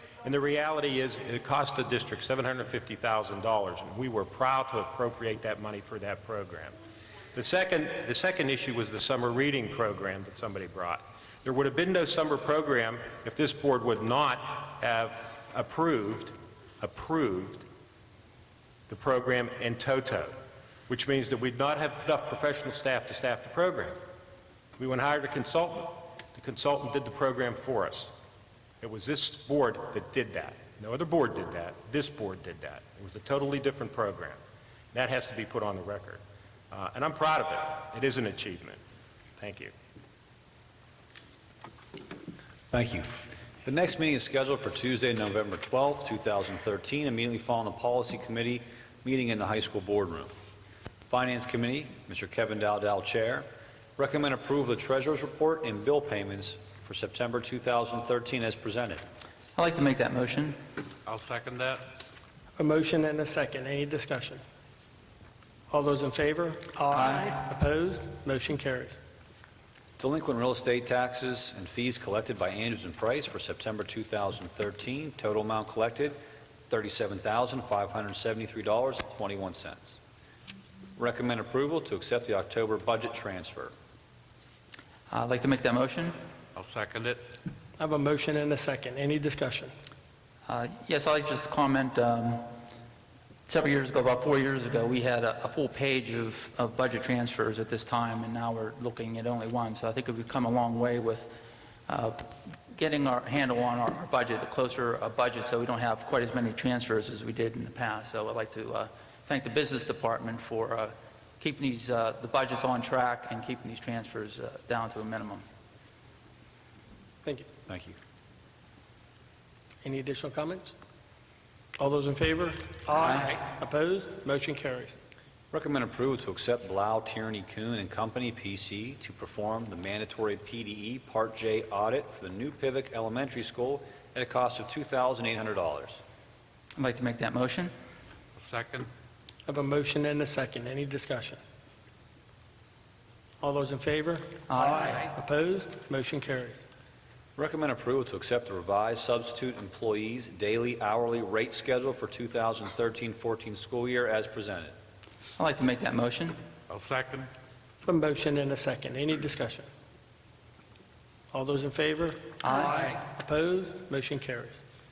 And the reality is, it cost the district $750,000, and we were proud to appropriate that money for that program. The second, the second issue was the summer reading program that somebody brought. There would have been no summer program if this board would not have approved, approved the program in toto, which means that we'd not have enough professional staff to staff the program. We went and hired a consultant. The consultant did the program for us. It was this board that did that. No other board did that. This board did that. It was a totally different program. That has to be put on the record. Uh, And I'm proud of it. It is an achievement. Thank you. Thank you. The next meeting is scheduled for Tuesday, November 12, 2013, immediately following the Policy Committee meeting in the high school boardroom. Finance Committee, Mr. Kevin Dowdell, Chair, recommend approval of the Treasurer's Report and bill payments for September 2013 as presented. I'd like to make that motion. I'll second that. A motion and a second. Any discussion? All those in favor? Aye. Opposed? Motion carries. Delinquent real estate taxes and fees collected by Andrews and Price for September 2013, total amount collected, $37,573.21. Recommend approval to accept the October budget transfer. I'd like to make that motion. I'll second it. I have a motion and a second. Any discussion? Uh, Yes, I'd like just to comment, um, several years ago, about four years ago, we had a a full page of of budget transfers at this time, and now we're looking at only one. So I think we've come a long way with uh, getting our handle on our our budget, a closer uh, budget, so we don't have quite as many transfers as we did in the past. So I'd like to uh, thank the business department for uh, keeping these, uh, the budgets on track and keeping these transfers uh, down to a minimum. Thank you. Thank you. Any additional comments? All those in favor? Aye. Opposed? Motion carries. Recommend approval to accept Blau Tierney Coon and Company, P.C., to perform the mandatory PDE Part J audit for the new Pivot Elementary School at a cost of $2,800. I'd like to make that motion. I'll second. I have a motion and a second. Any discussion? All those in favor? Opposed? Motion carries. Recommend approval to accept the revised substitute employees' daily hourly rate schedule for 2013-14 school year as presented. I'd like to make that motion. I'll second. A motion and a second. Any discussion? All those in favor? Opposed? Motion carries.